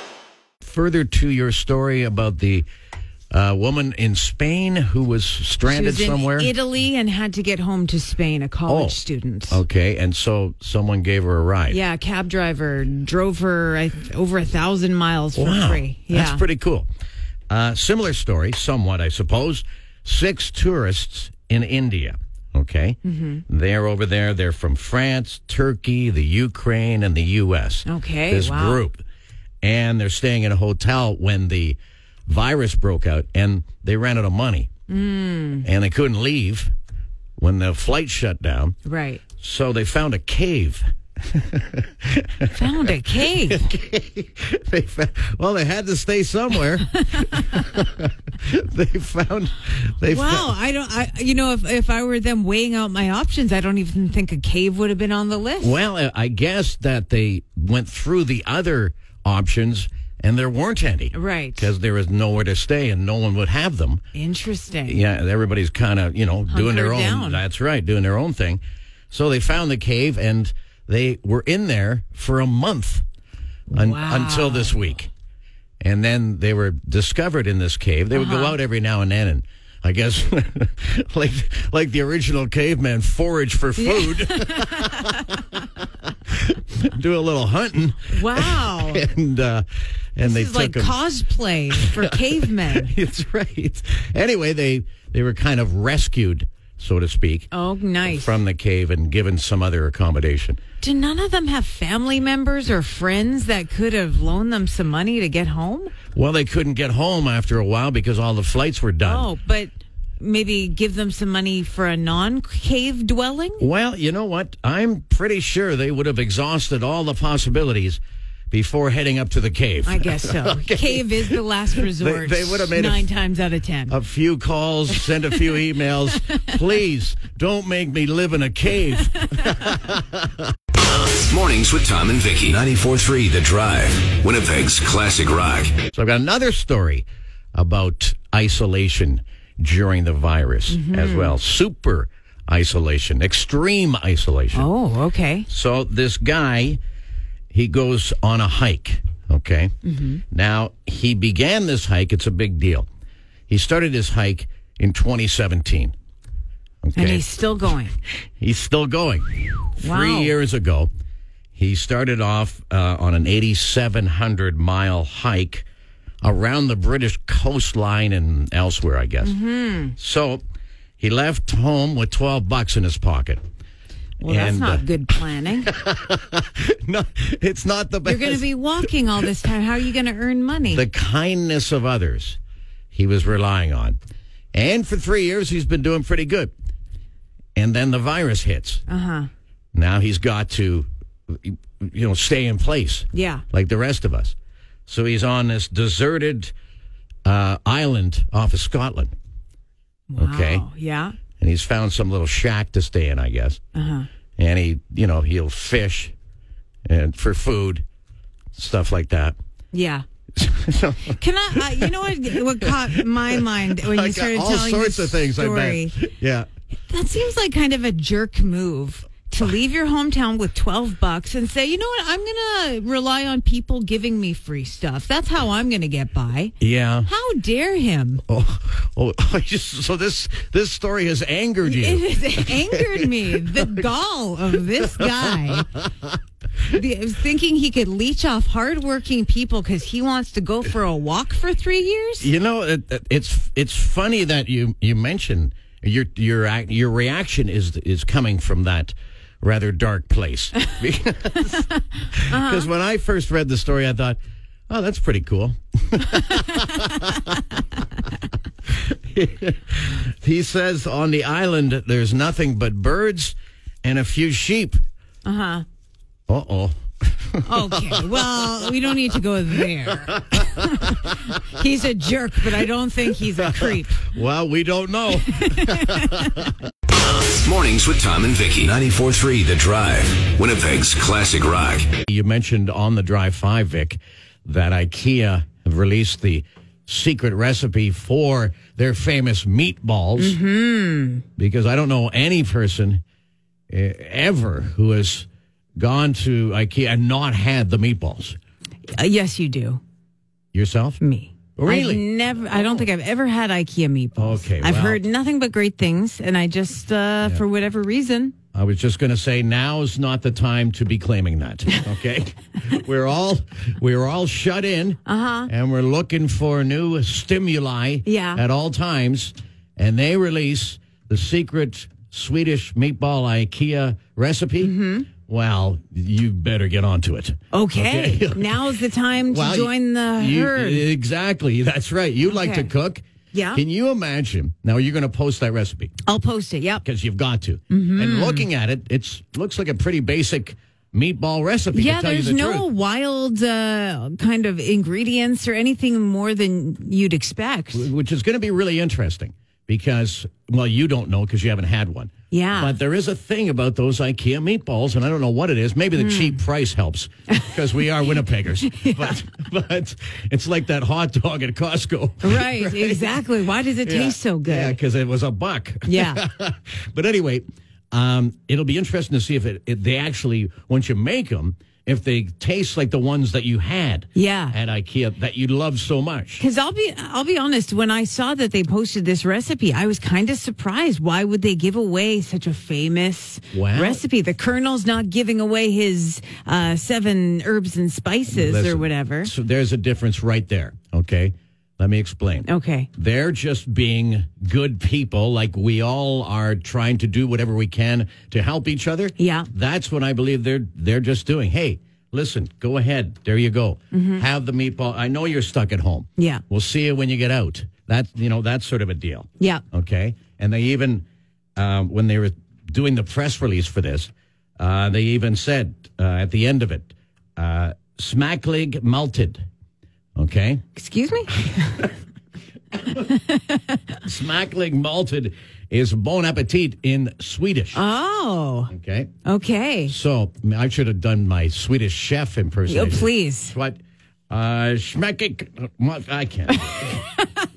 Further to your story about the uh, woman in Spain who was She stranded was in somewhere. Italy and had to get home to Spain, a college Oh. student. Okay, and so someone gave her a ride. Yeah, a cab driver drove her I, th- over a thousand miles for Wow. free. Yeah. That's pretty cool. Uh, similar story, somewhat, I suppose. Six tourists in India. Okay. Mm-hmm. They're over there. They're from France, Turkey, the Ukraine, and the U.S. Okay, This wow. group. And they're staying in a hotel when the virus broke out and they ran out of money. Mm. And they couldn't leave when the flight shut down. right. So they found a cave. Found a cave. they found, well, they had to stay somewhere. they found they wow. I don't. I you know if if I were them weighing out my options, I don't even think a cave would have been on the list. fou- well, I- I guess that they went through the other options and there weren't any. Right. Because there was nowhere to stay and no one would have them. Interesting. Yeah, and everybody's kind of, you know, doing their Hunkered own. down. That's right, doing their own thing. So they found the cave and they were in there for a month un- Wow. until this week. And then they were discovered in this cave. They would Uh-huh. go out every now and then and I guess like like the original caveman forage for food. Do a little hunting Wow. and uh and they this is took like 'em. cosplay for cavemen. It's right. Anyway, they they were kind of rescued, so to speak, Oh, nice. from the cave and given some other accommodation. Do none of them have family members or friends that could have loaned them some money to get home? Well, they couldn't get home after a while because all the flights were done. Oh, but maybe give them some money for a non cave dwelling? Well, you know what? I'm pretty sure they would have exhausted all the possibilities before heading up to the cave. I guess so. Cave is the last resort. they would have made a- nine times out of ten. a few calls, send a few emails. Please don't make me live in a cave. Mornings with Tom and Vicky. 94.3 The Drive. Winnipeg's classic rock. So I've got another story about isolation during the virus Mm-hmm. as well. Super isolation, extreme isolation. oh, okay. So this guy, he goes on a hike. Okay. Mm-hmm. Now he began this hike. It's a big deal. He started his hike in 2017. Okay. And he's still going. He's still going. Three Wow. years ago, he started off uh, on an 8,700 mile hike around the British coastline and elsewhere, I guess. Mm-hmm. So he left home with 12 bucks in his pocket. Well, that's And, not uh, good planning. No, it's not the You're best. going to be walking all this time. How are you going to earn money? the kindness of others he was relying on. And for three years, he's been doing pretty good. And then the virus hits. Uh huh. Uh-huh. Now he's got to, you know, stay in place. Yeah. Like the rest of us. So he's on this deserted uh, island off of Scotland. Okay. Wow. Yeah. And he's found some little shack to stay in, I guess. Uh-huh. And he, you know, he'll fish and for food, stuff like that. Yeah. Can I? Uh, you know what? What caught my mind when you Like, started all telling sorts this of things, story? I bet. Yeah. That seems like kind of a jerk move to leave your hometown with 12 bucks and say, you know what, I'm going to rely on people giving me free stuff. That's how I'm going to get by. Yeah. How dare him? Oh, oh, I just, so this this story has angered you. It has angered me. The gall of this guy. The- thinking he could leech off hardworking people because he wants to go for a walk for three years? You know, it, it- it's it's funny that you you mention your your ac- your reaction is is coming from that rather dark place because 'cause when I first read the story, I thought, oh, that's pretty cool. he says on the island there's nothing but birds and a few sheep. Uh huh. Uh oh. Okay, well, we don't need to go there. he's a jerk, but I don't think he's a creep. Well, we don't know. Mornings with Tom and Vicky. 94.3 The Drive. Winnipeg's classic rock. you mentioned on the Drive 5, Vic, that IKEA have released the secret recipe for their famous meatballs. Mm-hmm. Because I don't know any person eh, ever who has gone to IKEA and not had the meatballs. Uh, yes, you do. Yourself? Me. Really? I never. I don't think I've ever had IKEA meatballs. Okay, I've well. heard nothing but great things, and I just, uh, for whatever reason, I was just going to say now's not the time to be claiming that. Okay, we're all we're all shut in, uh-huh. and we're looking for new stimuli Yeah. at all times. And they release the secret Swedish meatball IKEA recipe. Mm-hmm. Well, you better get onto it. okay, Okay. now's the time to Well, join the you- herd. Exactly. That's right. You like to Okay. cook. Yeah. Can you imagine? Now you're going to post that recipe I'll post it. Yep. because you've got to. Mm-hmm. And looking at it, it looks like a pretty basic meatball recipe. Yeah, to tell you there's the no truth. wild uh, kind of ingredients or anything more than you'd expect. which is going to be really interesting because well, you don't know because you haven't had one. Yeah. but there is a thing about those IKEA meatballs, and I don't know what it is. Maybe the Hmm. cheap price helps because we are Winnipeggers. But but it's like that hot dog at Costco. Right, exactly. Why does it taste so Yeah, good? because it was a buck. Yeah. but anyway, um, it'll be interesting to see if it, if they actually once you make them, if they taste like the ones that you had. Yeah. At IKEA that you love so much. Because I'll be I'll be honest, when I saw that they posted this recipe, I was kind of surprised. Why would they give away such a famous Wow. recipe? The Colonel's not giving away his uh, seven herbs and spices or Listen, whatever. So there's a difference right there. Okay. Let me explain. Okay. They're just being good people, like we all are trying to do whatever we can to help each other. Yeah. that's what I believe they're they're just doing. Hey, listen, go ahead. There you go. Have the meatball. I know you're stuck at home. Mm-hmm. Yeah. we'll see you when you get out. That you know that sort of a deal. Yeah. Okay. And they even, um, when they were doing the press release for this, uh, they even said uh, at the end of it, uh, "Smack League melted." Okay. Excuse me? Smackling malted is bon appetit in Swedish. Oh. okay. Okay. So I should have done my Swedish chef Oh, impersonation. please. What? Uh, schmeckig. I can't.